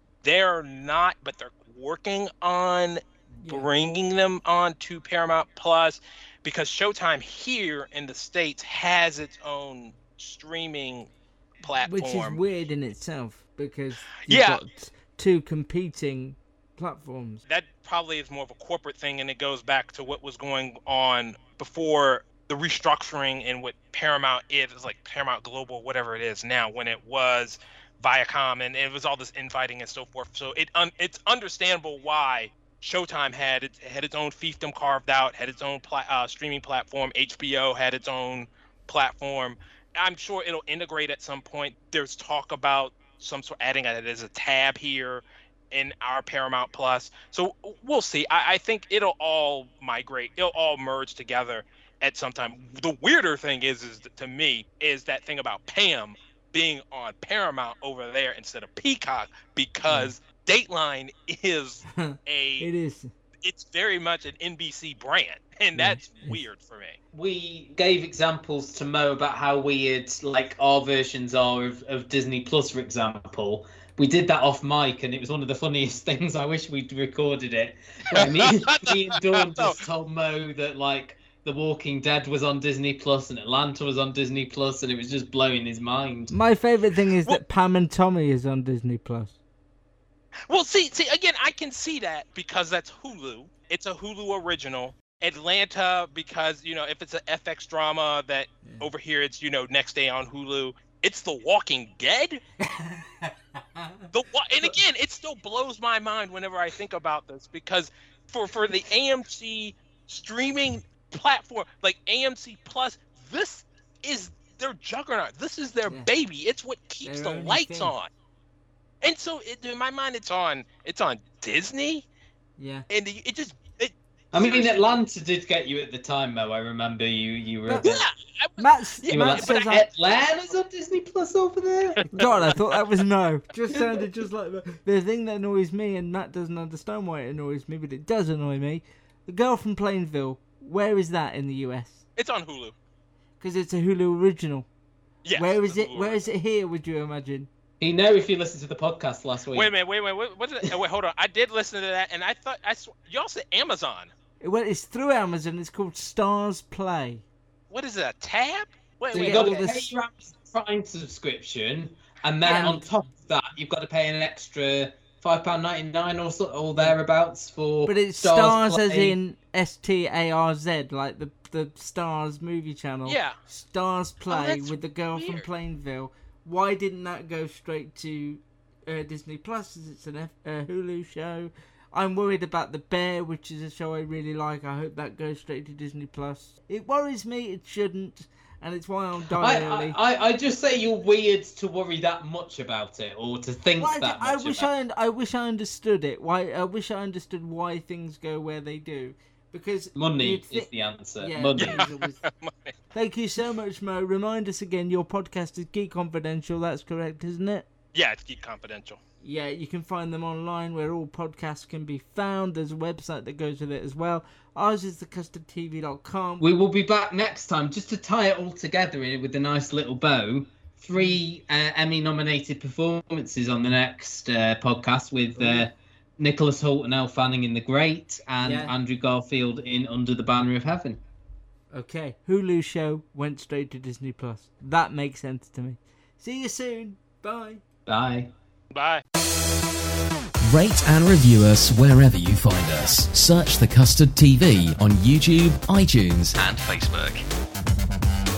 they're not, but they're working on bringing them on to Paramount Plus because Showtime here in the states has its own streaming platform. Which is weird in itself because you've Yeah. got two competing platforms. that probably is more of a corporate thing and it goes back to what was going on before the restructuring and what paramount is It's like paramount global whatever it is now when it was viacom and it was all this infighting and so forth so it it's understandable why showtime had it had its own fiefdom carved out had its own pla- uh, streaming platform hbo had its own platform i'm sure it'll integrate at some point there's talk about some sort of adding it as a tab here in our Paramount Plus. So we'll see. I, I think it'll all migrate. It'll all merge together at some time. The weirder thing is, is to me, is that thing about Pam being on Paramount over there instead of Peacock mm. because Dateline is a. It is. It's very much an NBC brand, and that's weird for me. We gave examples to Mo about how weird, like, our versions are of, of Disney Plus, for example. We did that off mic, and it was one of the funniest things. I wish we'd recorded it. Where me, me and Dawn just told Mo that, like, The Walking Dead was on Disney Plus and Atlanta was on Disney Plus, and it was just blowing his mind. My favorite thing is that Pam and Tommy is on Disney Plus. Well, see, see again, I can see that because that's Hulu. It's a Hulu original. Atlanta because you know if it's an FX drama that over here it's you know next day on Hulu. It's The Walking Dead. the wa- and again, it still blows my mind whenever I think about this because for for the AMC streaming platform like AMC Plus, this is their juggernaut. This is their baby. It's what keeps Their the lights thing. on. And so it, in my mind, it's on it's on Disney, Yeah. and it it just it, I mean, Atlanta did get you at the time, Mo. I remember you. You were. a bit- Matt's, you Matt like, says "But I- Atlanta's on Disney Plus over there. God, I thought that was no. Just sounded just like the, the thing that annoys me, and Matt doesn't understand why it annoys me, but it does annoy me. The girl from Plainville, where is that in the US? it's on Hulu. Because it's a Hulu original. Yes, Where is it's it? Where is it here? Would you imagine? You know, if you listened to the podcast last week. Wait a minute, wait, wait, wait, what did I, oh, wait, hold on. I did listen to that, and I thought I sw- y'all said Amazon. Well, it's through Amazon. It's called Starz Play. What is it? A tab? Wait, So wait, you've got to okay. pay your Amazon Prime subscription, and then And- on top of that, you've got to pay an extra five pound ninety nine or so, or thereabouts for. But it's Starz Starz as in S T A R Z, like the the Starz movie channel. Yeah. Starz Play that's with the girl from. Plainville. Why didn't that go straight to uh, Disney Plus? As it's an F- uh, Hulu show. I'm worried about The Bear, which is a show I really like. I hope that goes straight to Disney Plus. It worries me. It shouldn't, and it's why I'll die I, early. I, I, I just say you're weird to worry that much about it, or to think Well, I, that I much wish about I, un- I wish I understood it. Why I wish I understood why things go where they do. Because Money you'd thi- is the answer. Yeah, Money. money's always- Thank you so much, Mo. Remind us again, your podcast is Geek Confidential. That's correct, isn't it? Yeah, it's Geek Confidential. Yeah, you can find them online where all podcasts can be found. There's a website that goes with it as well. Ours is thecustardtv.com. We will be back next time just to tie it all together in- with a nice little bow. Three uh, Emmy nominated performances on the next uh, podcast with uh, Nicholas Hoult and Elle Fanning in The Great and Yeah. Andrew Garfield in Under the Banner of Heaven. Okay, Hulu show went straight to Disney Plus. That makes sense to me. See you soon. Bye. Bye. Bye. Rate and review us wherever you find us. Search The Custard TV on YouTube, iTunes, and Facebook.